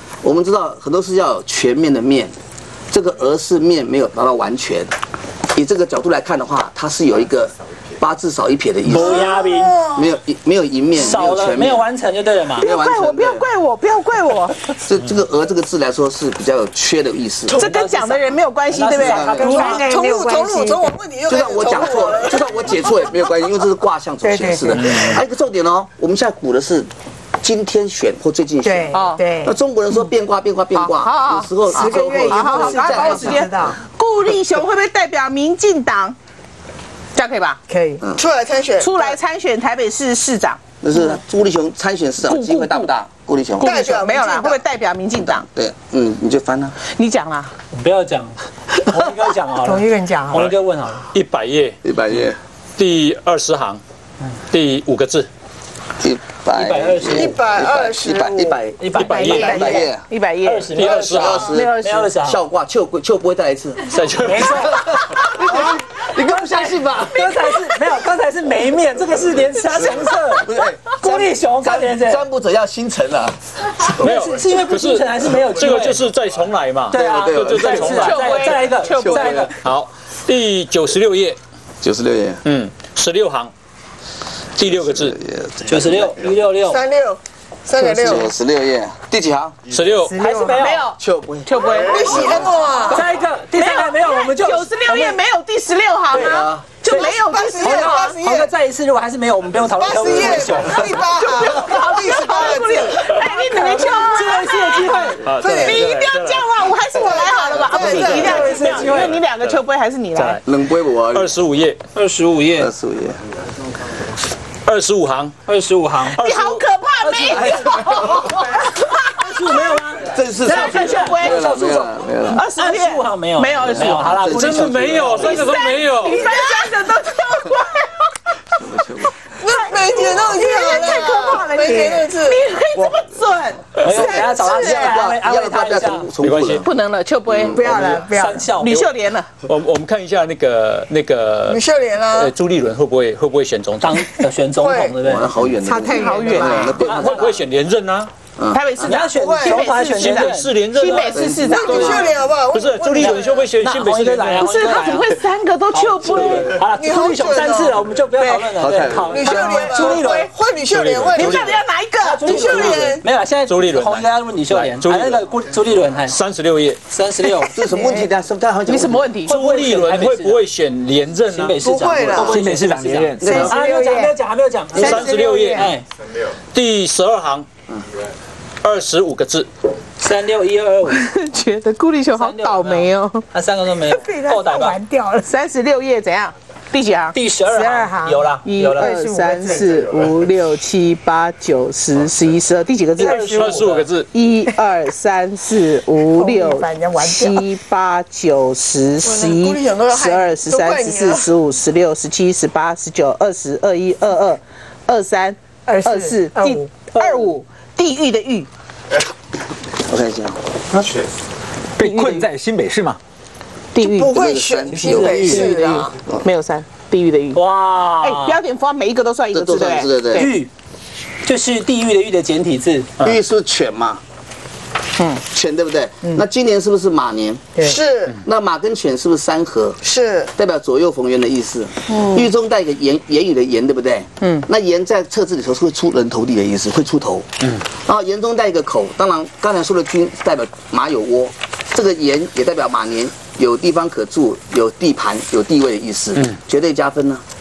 我们知道很多事要有全面的面，这个而是面没有达到完全。以这个角度来看的话，它是有一个八字少一撇的意不思，压兵，没有一没有一面，没少了有全面。没有完成就对了嘛不。要怪我，不要怪我，不要怪我，这这个“鹅”这个字来说是比较有缺的意思。这跟讲的人没有关系，对不对？跟刚才重没有关录重录，系。从我问你又就算我讲错了，就算我解错也没有关系，因为这是卦象所显示的。还有一个重点哦，我们现在补的是今天选或最近选对。那，中国人说变卦变卦变好好卦，有时候十个月以好好好后是赶快把我时间。顾立雄会不会代表民进党？可以吧？可以，出来参选，出来参选台北市市长，那是朱立雄参选市长机会大不大？顾立雄。没有啦，不会代表民进党？对，嗯，你就翻啊。你讲啦，你不要讲，洪一哥讲好了。同一，个人讲好了。洪一哥问好了，一百页。一百页，第二十行，第五个字，一百。120一百。二十。一百。一百。一百一百页。一百页，一百页。二，十。第二十行，十。没有二十没有二十行，笑挂秋秋不会再来一次，再就没错，你根本不相信吧？刚才是没有，刚才是没面，这个是连加成色。不是，哎郭立雄看连着，占卜者要心诚啊，没有是是因为不清晨还是没有这？个就是再重来嘛。对啊，对对对就再重来，再再来一个，再来一个，好，第九十六页，九十六页，嗯，十六行，第六个字，九十六一六六，三六三点六，九十六页，第几行？十六，还是没有，没有，会，就不会。你喜欢我啊？再一个，第三个没有，我们就九十六页没有第十六行啊啊，就没有第十六行。八十好，那页，再一次，如果还是没有，我们不用讨论八十页，第八行，第十八个字，哎，你等一下啊，最后一次的机会，你一定要这样嘛，我还是我来好了吧？啊，不是，你一定要这样，因为你两个秋杯还是你来。冷杯我二十五页，二十五页二，十五页，二十五行，二十五行，你好可怕，没有。二十五没有吗？正式再来看秋杯没有了，没有了，没有了。二十页二十五号没有，没有二十五。没有。好了，真的没有，三个都没有。你们三个都秋杯，那梅姐都已经好了，太可怕了，梅姐那次。你会这么准？等下找他下来安慰他一下。重没关系。不能了，秋波不要了，不要了。三。笑，吕秀莲了，我我们看一下那个那个吕秀莲啊。呃，朱立伦会不会会不会选总统？当？选总统对不对？哇，？那好远的，差太好远那变化会不会选连任呢？台北市要选新北连任？市连任啊新北？市市长。朱秀莲好不好？不是朱立伦会不会选新北市连任洪一哥来啊不是，他怎么会三个都秋杯？好了，朱立雄三次了，我们就不要讨论了。对，好，吕秀莲嘛，朱立伦。换吕秀莲，你们到底要哪一个？吕秀莲，没有了，现在朱立伦洪一哥要问李秀莲，朱立伦啊那个顾朱立伦，还三十六页，三十六，这是什么问题呢？什么？他好像你什么问题？朱立伦会不会选连任呢新北？市长，不会啦会不会选市长连任？三啊，没有讲，没有讲，还没有讲。三十六页，哎，第十二行，二十五个字，三六一二二五，觉得顾立雄好倒霉哦。他三个都没有，被他。玩掉了。三十六页怎样？第几行？第十二12行行有了，一有了，二三四五六七八九十十一十二，第几个字？二十五个字，一二三四五六七八九十十一十二十三十四十五十六十七十八十九二十二一二二二三二四第二五二五地狱的狱，我看一下，被困在新北市吗？地狱不会选新北市的，没有三，地狱的狱。哇！哎，标点符号每一个都算一个字，对不对？是对对。狱就是地狱的狱的简体字，狱是犬嘛，嗯，犬对不对？那今年是不是马年？是那马跟犬是不是三合？是代表左右逢源的意思。嗯玉中带一个言言语的言，对不对？嗯。那言在测字里头是会出人头地的意思，会出头。嗯。然后言中带一个口，当然刚才说的君代表马有窝，这个言也代表马年有地方可住、有地盘、有地位的意思，嗯，绝对加分呢。